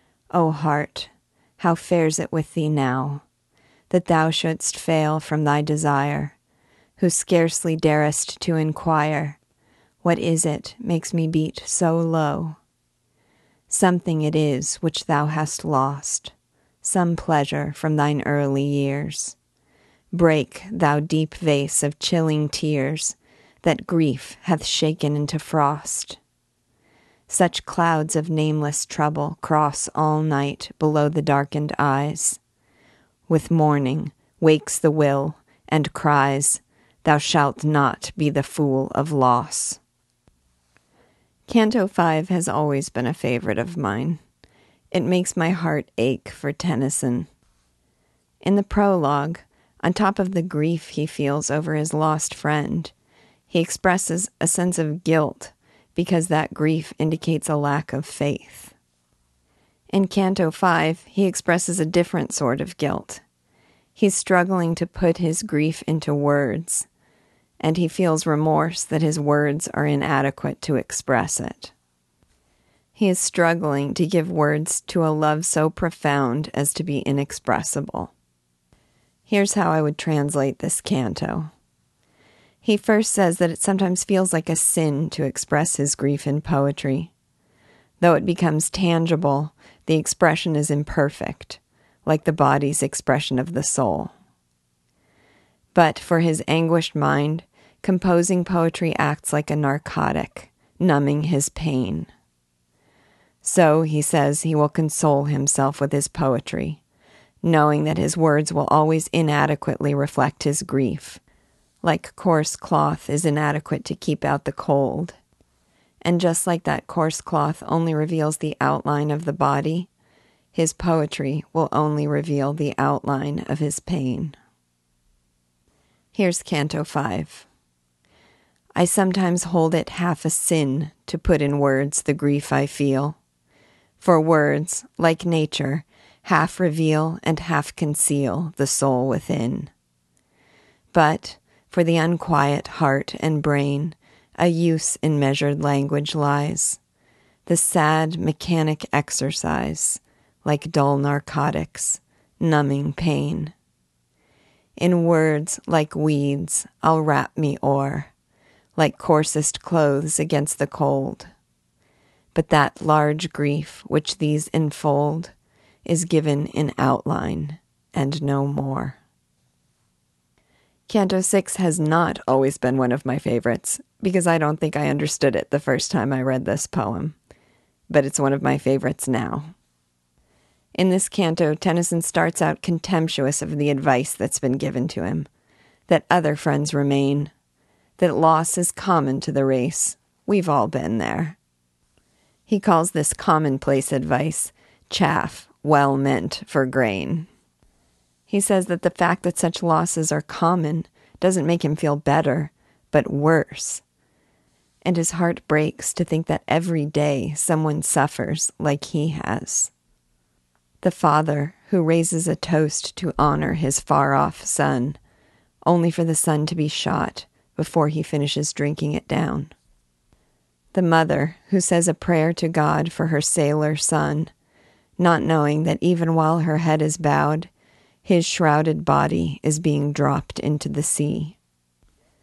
O heart, how fares it with thee now, that thou shouldst fail from thy desire, who scarcely darest to inquire, What is it makes me beat so low? Something it is which thou hast lost, some pleasure from thine early years. Break, thou deep vase of chilling tears, that grief hath shaken into frost. Such clouds of nameless trouble cross all night below the darkened eyes. With morning wakes the will and cries, Thou shalt not be the fool of loss. Canto 5 has always been a favorite of mine. It makes my heart ache for Tennyson. In the prologue, on top of the grief he feels over his lost friend, he expresses a sense of guilt because that grief indicates a lack of faith. In Canto 5, he expresses a different sort of guilt. He's struggling to put his grief into words, and he feels remorse that his words are inadequate to express it. He is struggling to give words to a love so profound as to be inexpressible. Here's how I would translate this canto. He first says that it sometimes feels like a sin to express his grief in poetry. Though it becomes tangible, the expression is imperfect, like the body's expression of the soul. But for his anguished mind, composing poetry acts like a narcotic, numbing his pain. So, he says, he will console himself with his poetry, knowing that his words will always inadequately reflect his grief, like coarse cloth is inadequate to keep out the cold. And just like that coarse cloth only reveals the outline of the body, his poetry will only reveal the outline of his pain. Here's Canto 5. I sometimes hold it half a sin to put in words the grief I feel. For words, like nature, half reveal and half conceal the soul within. But for the unquiet heart and brain, a use in measured language lies. The sad mechanic exercise, like dull narcotics, numbing pain. In words like weeds, I'll wrap me o'er, like coarsest clothes against the cold. But that large grief which these enfold is given in outline and no more. Canto 6 has not always been one of my favorites because I don't think I understood it the first time I read this poem, but it's one of my favorites now. In this canto, Tennyson starts out contemptuous of the advice that's been given to him that other friends remain, that loss is common to the race. We've all been there. He calls this commonplace advice chaff well meant for grain. He says that the fact that such losses are common doesn't make him feel better, but worse. And his heart breaks to think that every day someone suffers like he has. The father who raises a toast to honor his far off son, only for the son to be shot before he finishes drinking it down. The mother who says a prayer to God for her sailor son, not knowing that even while her head is bowed, his shrouded body is being dropped into the sea.